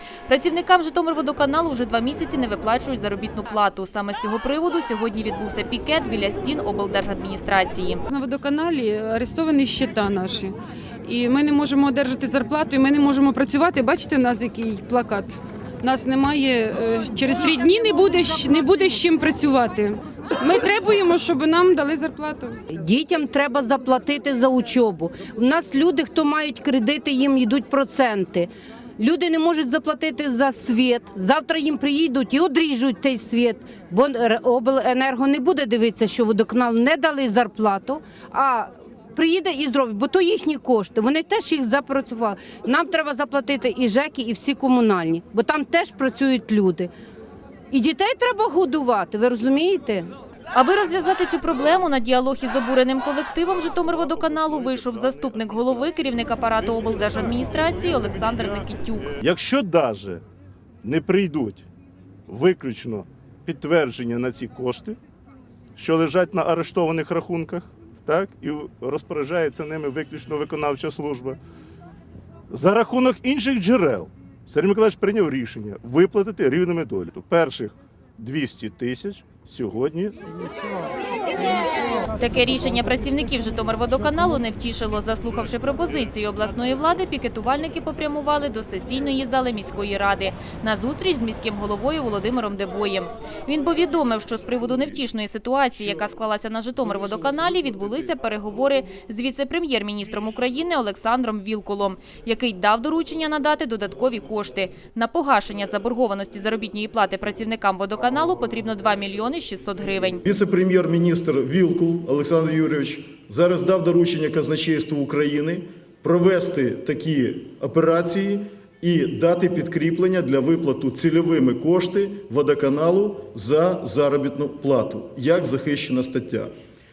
Працівникам Житомирводоканалу вже два місяці не виплачують заробітну плату. Саме з цього приводу сьогодні відбувся пікет біля стін облдержадміністрації. На водоканалі арестовані щита наші. І ми не можемо одержати зарплату, і ми не можемо працювати. Бачите, у нас який плакат. Нас немає е, через три дні не буде не буде з чим працювати. Ми требуємо, щоб нам дали зарплату. Дітям треба заплатити за учобу. У нас люди, хто мають кредити, їм йдуть проценти. Люди не можуть заплатити за світ. Завтра їм приїдуть і одріжуть той світ, бо обленерго не буде дивитися, що водоканал не дали зарплату, а приїде і зробить, бо то їхні кошти. Вони теж їх запрацювали. Нам треба заплатити і ЖЕКи, і всі комунальні, бо там теж працюють люди. І дітей треба годувати, ви розумієте? Аби розв'язати цю проблему, на діалог із обуреним колективом Житомирводоканалу вийшов заступник голови, керівник апарату облдержадміністрації Олександр Никитюк. Якщо даже не прийдуть виключно підтвердження на ці кошти, що лежать на арештованих рахунках, так, і розпоряджається ними виключно виконавча служба, за рахунок інших джерел Сергій Миколаївич прийняв рішення виплатити рівними долю Перших 200 тисяч сьогодні Таке рішення працівників Житомирводоканалу не втішило. Заслухавши пропозиції обласної влади, пікетувальники попрямували до сесійної зали міської ради на зустріч з міським головою Володимиром Дебоєм. Він повідомив, що з приводу невтішної ситуації, яка склалася на Житомирводоканалі, відбулися переговори з віце-прем'єр-міністром України Олександром Вілкулом, який дав доручення надати додаткові кошти. На погашення заборгованості заробітної плати працівникам водоканалу потрібно 2 мільйони 600 гривень. Віце-прем'єр-міністр Вілкул Олександр Юрійович зараз дав доручення казначейству України провести такі операції і дати підкріплення для виплату цільовими кошти водоканалу за заробітну плату, як захищена стаття.